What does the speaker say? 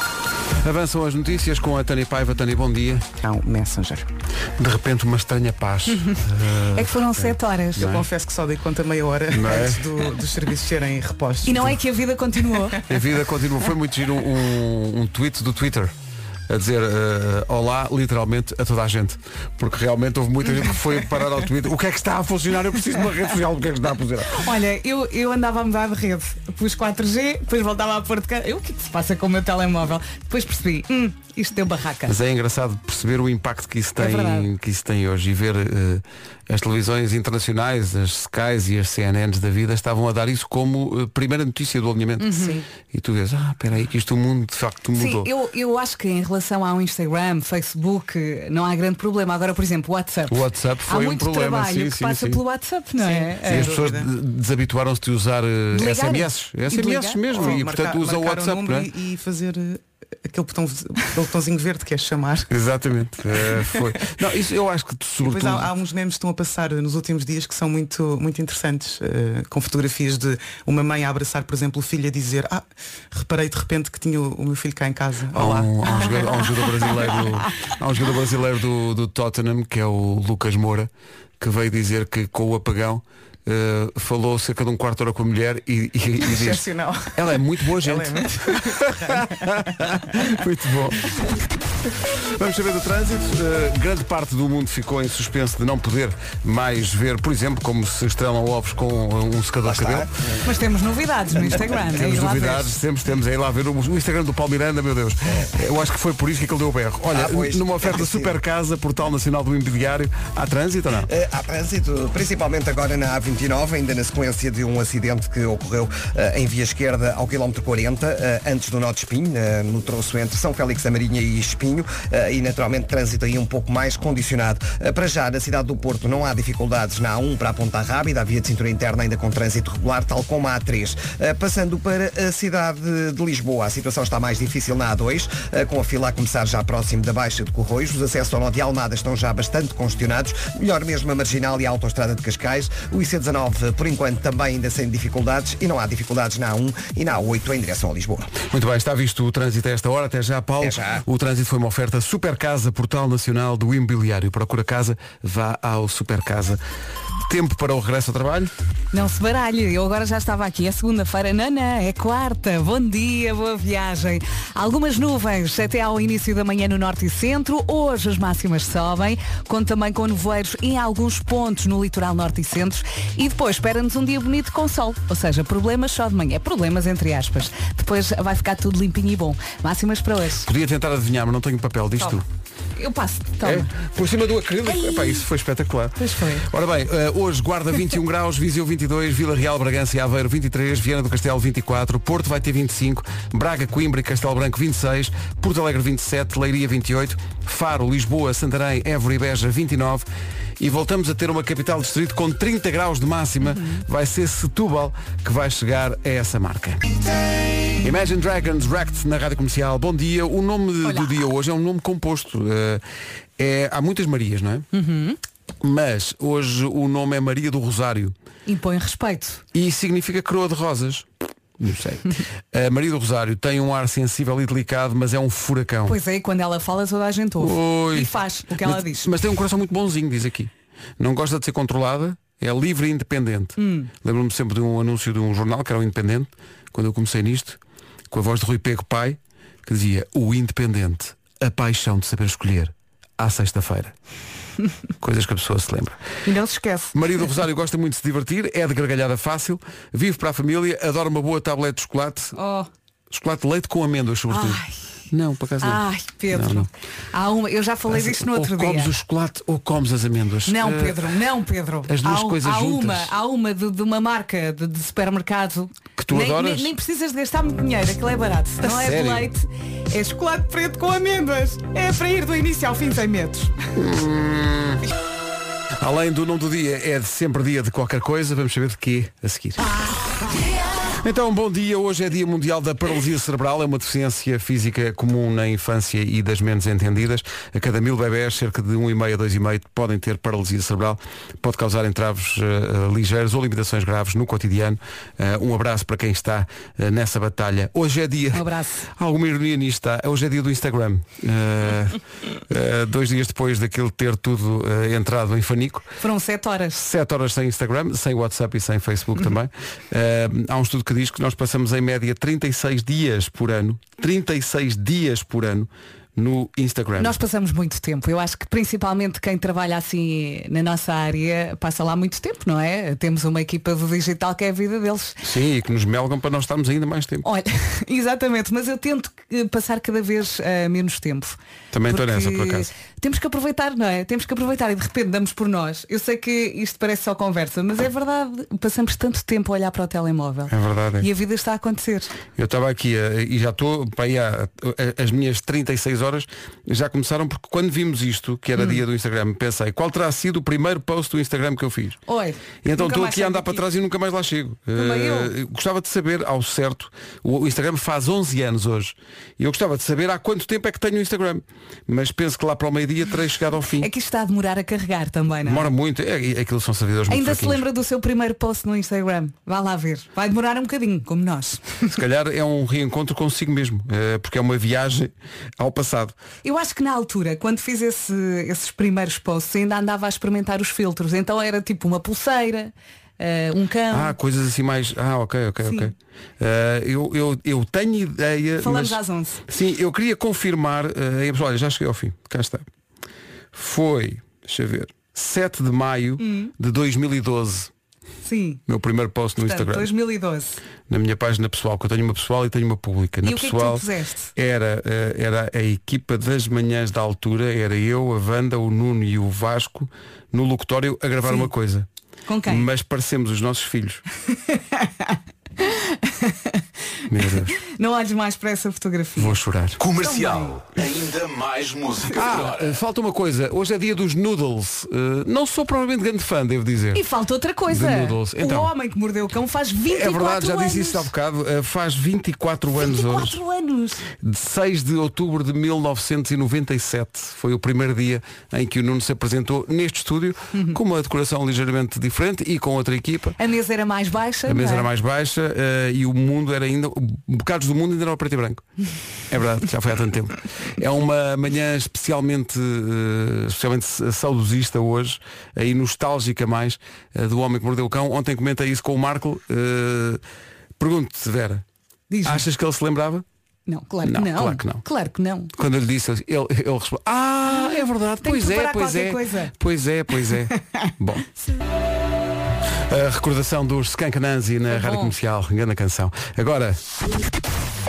Avançam as notícias com a Tânia Paiva. Tânia, bom dia. Há um Messenger. De repente, uma estranha paz. É que foram 7 horas. Eu confesso que só dei conta meia hora é? Não é? antes do- dos serviços serem repostos. E não é que a vida continuou. A vida continua. Foi muito giro um, um tweet do Twitter a dizer eh, olá literalmente a toda a gente. Porque realmente houve muita gente que foi parar ao Twitter. O que é que está a funcionar? Eu preciso de uma rede social. O que é que está a funcionar? Olha, eu, eu andava a mudar de rede. Pus 4G, depois voltava a pôr de cara. Eu, O que é que se passa com o meu telemóvel? Depois percebi, hum, isto deu barraca. Mas é engraçado perceber o impacto que isso É tem, verdade. que isso tem hoje e ver eh, as televisões internacionais, as Skys e as CNNs da vida estavam a dar isso como eh, primeira notícia do alinhamento. Sim. E tu vês, ah, espera aí, que isto o mundo de facto Sim, mudou. eu, eu acho que em relação ao Instagram, Facebook, não há grande problema. Agora, por exemplo, WhatsApp. O WhatsApp foi há um muito problema, trabalho sim, que sim, passa sim. pelo WhatsApp, não é? E É. as pessoas dúvida. de- desabituaram-se de usar eh, De ligar. SMS. E de SMS ligar. Oh, mesmo. Ou e marcar- portanto usa o marcar WhatsApp, número não é? e, e fazer eh, aquele, botão, aquele botãozinho verde que é chamar. Exatamente. Eh, foi. Não, isso eu acho que Depois sobretudo. há, há uns memes que estão a passar nos últimos dias que são muito, muito interessantes, eh, com fotografias de uma mãe a abraçar, por exemplo, o filho a dizer, ah, reparei de repente que tinha o, o meu filho cá em casa. Há Olá. um, há um jogador, há um jogador brasileiro, há um jogador brasileiro do, do Tottenham, que é o Lucas Moura, que veio dizer que com o apagão eh, falou cerca de um quarto de hora com a mulher e, e, e diz. Excepcional. Ela é muito boa Ela gente. é muito- é Muito bom. Vamos saber do trânsito. Uh, grande parte do mundo ficou em suspenso de não poder mais ver, por exemplo, como se estrelam ovos com um secador de cabelo. É. Mas temos novidades no Instagram. é Temos ir lá ver. novidades, sempre temos aí lá ver o o Instagram do Paulo Miranda, meu Deus. Eu acho que foi por isso que ele deu o berro. Olha, É. Ah, pois. numa oferta Super Casa, Portal Nacional do Imobiliário, há trânsito ou não? Eh, Há trânsito, principalmente agora na A29, ainda na sequência de um acidente que ocorreu eh, em via esquerda ao quilómetro 40, eh, antes do Nó de Espinho, eh, no troço entre São Félix da Marinha e Espinho, eh, e naturalmente trânsito aí um pouco mais condicionado. Eh, Para já, na cidade do Porto não há dificuldades na A1 para a Ponta Rábida, a via de cintura interna ainda com trânsito regular, tal como a A3. Eh, Passando para a cidade de Lisboa, a situação está mais difícil na A2, eh, com a fila a começar já próximo da Baixa de Corroios, os acessos ao Nó de Almada estão já bastante congestionados, melhor mesmo a Marginal e a Autostrada de Cascais, o IC19 por enquanto também ainda sem dificuldades e não há dificuldades na A1 e na A8 em direção a Lisboa. Muito bem, está visto o trânsito a esta hora. Até já, Paulo. Até É já. O trânsito foi uma oferta Super Casa, Portal Nacional do Imobiliário. Procura casa, vá ao Super Casa. Tempo para o regresso ao trabalho? Não se baralhe, eu agora já estava aqui. É segunda-feira, nana, é quarta. Bom dia, boa viagem. Algumas nuvens até ao início da manhã no norte e centro. Hoje as máximas sobem, conto também com nevoeiros em alguns pontos no litoral norte e centro. E depois espera-nos um dia bonito com sol. Ou seja, problemas só de manhã, problemas entre aspas. Depois vai ficar tudo limpinho e bom. Máximas para hoje. Podia tentar adivinhar, mas não tenho papel, diz Toma. tu. Eu passo, É? toma. Por cima do acrílico. Epá, isso foi espetacular. Pois foi. Ora bem, eh, hoje Guarda 21 graus, Viseu 22, Vila Real, Bragança e Aveiro 23, Viana do Castelo 24, Porto vai ter 25, Braga, Coimbra e Castelo Branco 26, Porto Alegre 27, Leiria 28, Faro, Lisboa, Santarém, Évora e Beja 29 e voltamos a ter uma capital distrito com 30 graus de máxima. Uhum. Vai ser Setúbal que vai chegar a essa marca. Imagine Dragons Wrecked na Rádio Comercial. Bom dia. O nome de- do dia hoje é um nome composto. Eh, é, há muitas Marias, não é? Uhum. Mas hoje o nome é Maria do Rosário Impõe respeito. e significa coroa de rosas. Não sei. A Maria do Rosário tem um ar sensível e delicado, mas é um furacão. Pois é, e quando ela fala, toda a gente ouve. Oi. E faz o que ela mas, diz. Mas tem um coração muito bonzinho, diz aqui. Não gosta de ser controlada, é livre e independente. Hum. Lembro-me sempre de um anúncio de um jornal que era o Independente, quando eu comecei nisto, com a voz de Rui Pego Pai, que dizia O Independente, a paixão de saber escolher, à sexta-feira. Coisas que a pessoa se lembra. E não se esquece. Maria do Rosário gosta muito de se divertir, é de gargalhada fácil, vive para a família, adora uma boa tablete de chocolate, Oh. chocolate de leite com amêndoas, sobretudo. Ai. Não, por acaso não. Ai, Pedro. Não, não. Há uma, eu já falei disto no outro ou comes dia. o chocolate ou comes as amêndoas. Não, Eh, Pedro, não, Pedro. as duas há, um- coisas há juntas. uma, há uma de, de uma marca de, de supermercado Que tu nem, adoras? Nem, nem precisas de gastar muito dinheiro, aquilo é barato. não é de sério? leite, é chocolate preto com amêndoas. É para ir do início ao fim sem medos. Além do nome do dia, é de sempre dia de qualquer coisa, vamos saber de quê a seguir. Então, bom dia. Hoje é Dia Mundial da Paralisia Cerebral. É uma deficiência física comum na infância e das menos entendidas. A cada mil bebés, cerca de 1,5 a 2,5 podem ter paralisia cerebral. Pode causar entraves eh, ligeiros ou limitações graves no cotidiano. Eh, um abraço para quem está eh, nessa batalha. Hoje é dia... Um abraço. Há Alguma ironia nisto está. Hoje é dia do Instagram. Eh, eh, dois dias depois daquilo ter tudo eh, entrado em fanico. Foram sete horas. 7 horas sem Instagram, sem WhatsApp e sem Facebook também. Eh, há um estudo que diz que nós passamos em média 36 dias por ano, 36 dias por ano no Instagram. Nós passamos muito tempo. Eu acho que principalmente quem trabalha assim na nossa área passa lá muito tempo, não é? Temos uma equipa do digital que é a vida deles. Sim, e que nos melgam para nós estarmos ainda mais tempo. Olha, exatamente, mas eu tento eh, passar cada vez eh, menos tempo. Também estou Porque nessa, por acaso. Temos que aproveitar, não é? Temos que aproveitar e de repente damos por nós. Eu sei que isto parece só conversa, mas é verdade, passamos tanto tempo a olhar para o telemóvel. É verdade. E a vida está a acontecer. Eu estava aqui eh, e já estou para aí há- eh, as minhas 36 horas já começaram porque quando vimos isto, que era Hum. dia do Instagram, pensei, qual terá sido o primeiro post do Instagram que eu fiz? Olha, E então nunca estou mais aqui a saio andar para daqui. trás e nunca mais lá chego. Também Eh, Gostava de saber ao certo, o o Instagram faz 11 anos hoje, e eu gostava de saber há quanto tempo é que tenho o Instagram. Mas penso que lá para o meio-dia terei chegado ao fim. É que isto está a demorar a carregar também, não é? Demora muito, é, é- aquilo são servidores muito Ainda se fraquinhos. lembra do seu primeiro post no Instagram? Vá lá ver. Vai demorar um bocadinho, como nós. Se calhar é um reencontro consigo mesmo, eh, porque é uma viagem ao passado. Eu acho que na altura, quando fiz esse- esses primeiros posts, ainda andava a experimentar os filtros. Então era tipo uma pulseira, eh, um cão. Ah, coisas assim mais. Ah, ok, ok, Sim. ok. Eh, eu, eu, eu tenho ideia. Falamos mas- às 11. Sim, eu queria confirmar. eh, olha, já cheguei ao fim. Cá está. Foi, deixa eu ver, 7 de maio Hum. de 2012. Sim. Meu primeiro post no Portanto, Instagram. 2012. Na minha página pessoal, que eu tenho uma pessoal e tenho uma pública. Na E o que é que tu pessoal puseste? era, eh, era a equipa das manhãs da altura, era eu, a Wanda, o Nuno e o Vasco no locutório a gravar Sim. uma coisa. Com quem? Mas parecemos os nossos filhos. Meu Deus, Não olhes mais para essa fotografia. vou chorar. Comercial. Ainda mais música Ah, melhor. eh, falta uma coisa. Hoje é dia dos noodles. Eh, não sou provavelmente grande fã, devo dizer. E falta outra coisa. De noodles. Então. o homem que mordeu o cão faz 24 É anos. verdade, já disse isso há bocado. Eh, faz 24 anos hoje. 24 anos. De 6 de outubro de 1997 foi o primeiro dia em que o Nuno se apresentou neste estúdio com uma decoração ligeiramente diferente e com outra equipa. A mesa era mais baixa. A mesa não é? era mais baixa eh, e o mundo era ainda. Bocados do mundo ainda eram preto e branco. É verdade, já foi há tanto tempo. É uma manhã especialmente, eh, especialmente saudosista hoje, aí nostálgica mais, eh, do Homem que Mordeu o Cão. Ontem comentei isso com o Marco. eh, Pergunto-te, Vera, Diz-me. achas que ele se lembrava? Não, claro Não, que não. claro que não. Claro que não. Quando eu lhe disse, ele, ele respondeu, ah, é verdade, Tem que pois é, preparar pois qualquer é, coisa." pois é, pois é. Bom. A recordação dos Skankananzi na Foi Rádio bom. Comercial, grande canção. Agora,